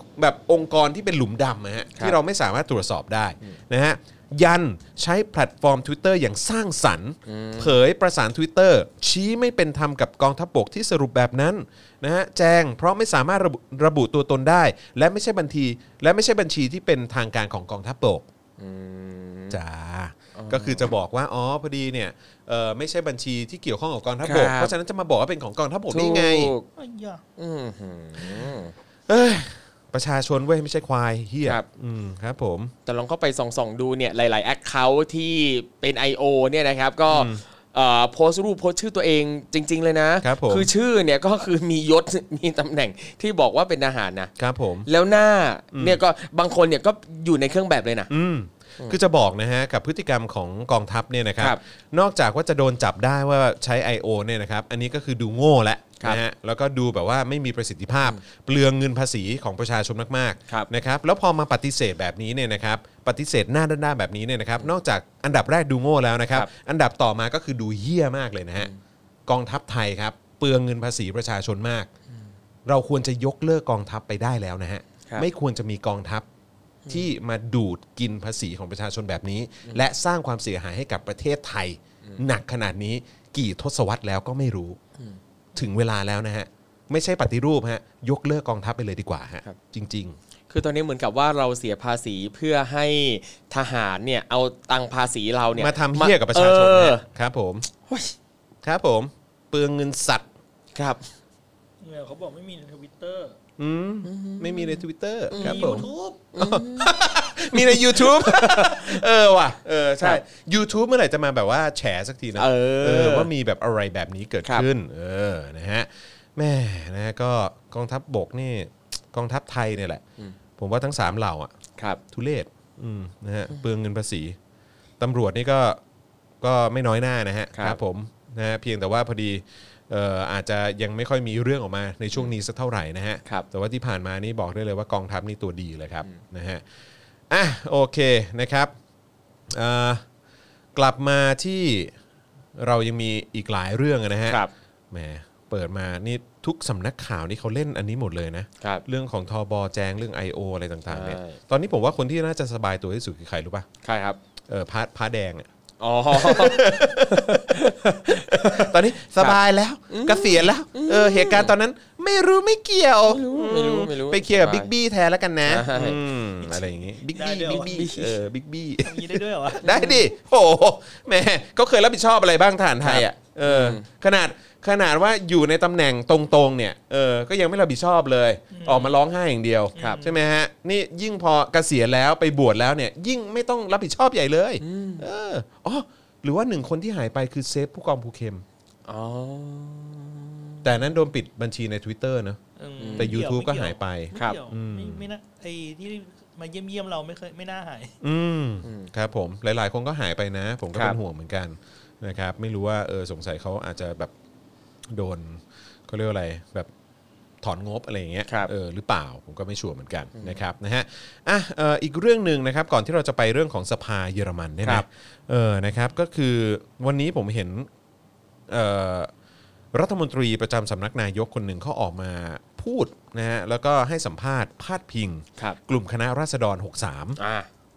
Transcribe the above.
แบบองค์กรที่เป็นหลุมดำนะฮะ ครับ ที่เราไม่สามารถตรวจสอบได้นะฮะยันใช้แพลตฟอร์ม Twitter อย่างสร้างสรรค์ เผยประสาน Twitter ชี้ไม่เป็นธรรมกับกองทัพบกที่สรุปแบบนั้นนะฮะแจงเพราะไม่สามารถระบุระบุตัวตนได้ และไม่ใช่บัญชี และไม่ใช่บัญชีที่เป็นทางการของกองทัพบก จ้าก็คือจะบอกว่าอ๋อพอดีเนี่ยเอ่อไม่ใช่บัญชีที่เกี่ยวข้องกับกองทัพบก ครับ เพราะฉะนั้นจะมาบอกว่าเป็นของกองทัพบกนี่ไง ถูก อ้ยยะ อื้อหือ เอ้ยประชาชนเว้ยไม่ใช่ควายเฮีย ครับ อืมครับผม แต่ลองเข้าไปส่องส่องๆดูเนี่ยหลาย ๆ แอคเคาท์ที่เป็น I.O. เนี่ยนะครับก็เอ่อโพสต์รูปโพสต์ชื่อตัวเองจริง ๆ เลยนะครับ ผม อชื่อเนี่ย ก็คือมียศ มีตำแหน่งที่บอกว่าเป็นทหารนะ ครับผม แล้วหน้าเนี่ยก็บางคนเนี่ยก็อยู่ในเครื่องแบบเลยนะ อืมคือจะบอกนะฮะกับพฤติกรรมของกองทัพเนี่ยนะครับ ครับ นอกจากว่าจะโดนจับได้ว่าใช้ I.O. เนี่ยนะครับ อันนี้ก็คือดูโง่แหละ ครับ นะฮะแล้วก็ดูแบบว่าไม่มีประสิทธิภาพ เปลืองเงินภาษีของประชาชนมาก ครับ ๆนะครับแล้วพอมาปฏิเสธแบบนี้เนี่ยนะครับ ปฏิเสธหน้าด้านๆแบบนี้เนี่ยนะครับ นอกจากอันดับแรกดูโง่แล้วนะครับ อันดับต่อมาก็คือดูเหี้ยมากเลยนะฮะกองทัพไทยครับ เปลืองเงินภาษีประชาชนมาก เราควรจะยกเลิกกองทัพไปได้แล้วนะฮะ ครับ ไม่ควรจะมีกองทัพที่มาดูดกินภาษีของประชาชนแบบนี้ และสร้างความเสียหายให้กับประเทศไทย หนักขนาดนี้กี่ทศวรรษแล้วก็ไม่รู้ ถึงเวลาแล้วนะฮะ ไม่ใช่ปฏิรูปฮะ ยกเลิกกองทัพไปเลยดีกว่าฮะ ครับ จริง คือตอนนี้เหมือนกับว่าเราเสียภาษีเพื่อให้ทหารเนี่ยเอาตังค์ภาษีเราเนี่ย ๆ มาทำเหี้ยกับประชาชน เออ ฮะครับผม โอ้ย ครับผมเปลืองเงินสัตว์ ครับ เนี่ยเขาบอกไม่มีในทวิตเตอร์ อืมไม่มีในทวิตเตอร์ครับ มี ผ ยู ม ทูบ มีใน YouTube เออว่ะเออใช่ ครับ YouTube เมื่อไหร่จะมาแบบว่าแฉสักทีนะ เออ ว่ามีแบบอะไรแบบนี้เกิด ครับ ขึ้น เออนะฮะแม่นะฮะก็กองทัพบบกนี่กองทัพไทยเนี่ยแหละ อืม ผมว่าทั้งสามเหล่าอ่ะ ครับ ทุเลศอืมนะฮะเปลืองเงินภาษีตำรวจนี่ก็ก็ไม่น้อยหน้านะฮะ ครับ ผมนะฮะเพียงแต่ว่าพอดีเอ่ออาจจะยังไม่ค่อยมีเรื่องออกมาในช่วงนี้สักเท่าไหร่นะฮะ ครับ แต่ว่าที่ผ่านมานี่บอกได้เลยว่ากองทัพนี่ตัวดีเลยครับนะฮะอ่ะโอเคนะครับเอ่อกลับมาที่เรายังมีอีกหลายเรื่องนะฮะ ครับ แหมเปิดมานี่ทุกสำนักข่าวนี่เขาเล่นอันนี้หมดเลยนะ ครับ เรื่องของทบแจงเรื่อง I.O. อะไรต่างๆเนี่ย ใช่ ตอนนี้ผมว่าคนที่น่าจะสบายตัวที่สุดคือใครรู้ป่ะ ใครครับ เออพาร์ทพาร์ทแดง อะ อ๋อ ตอนนี้สบายแล้วเกษียณแล้วเออเหตุการณ์ตอนนั้นไม่รู้ไม่เกี่ยว ไม่รู้ไม่รู้ ไปเคลียร์กับ ใช่ บิ๊กบี้แทนแล้วกันนะ ใช่ อืมอะไรอย่างงี้บิ๊กบี้บิ๊กบี้เออบิ๊กบี้ มีได้ด้วยเหรอวะ ได้ดิโอ้โหแหม่ก็เคยรับผิดชอบอะไรบ้างทหารไทยอ่ะเอออ ขนาดขนาดว่าอยู่ในตำแหน่งตรงๆเนี่ยเออก็ยังไม่รับผิดชอบเลย ออกมาร้องไห้อย่างเดียว ครับ ใช่ไหมฮะ นี่ยิ่งพอเกษียณแล้วไปบวชแล้วเนี่ย ยิ่งไม่ต้องรับผิดชอบใหญ่เลยเอออ๋อหรือว่าหนึ่งคนที่หายไปคือเซฟผู้กองภูเข็ม อ๋อ แต่นั้นโดนปิดบัญชีใน Twitter เนอะ อืม แต่ YouTube ก็หายไป ครับ ไม่เกี่ยวไม่ไม่น่าไอ้ที่มาเยี่ยมเยี่ยมๆเราไม่เคยไม่น่าหาย อืมครับผมหลาย ๆ คนก็หายไปนะ ผมก็ ครั เป็ บ นห่วงเหมือนกันนะครับ ไม่รู้ว่าเออสงสัยเขาอาจจะแบบโดนเขาเรียกว่าอะไรแบบถอนงบอะไรอย่างเงี้ย ครับ เออหรือเปล่าผมก็ไม่ชัวร์เหมือนกันนะครับนะฮะอ่ะเอ่ออีกเรื่องหนึ่งนะครับ ก่อนที่เราจะไปเรื่องของสภาเยอรมันเนี่ย ครั นะ บ เออนะครับก็คือวันนี้ผมเห็นเอ่อรัฐมนตรีประจำสำนักนายกคนหนึ่งเขาออกมาพูดนะฮะแล้วก็ให้สัมภาษณ์พาดพิง ครับ กลุ่มคณะราษฎร 63 อ่า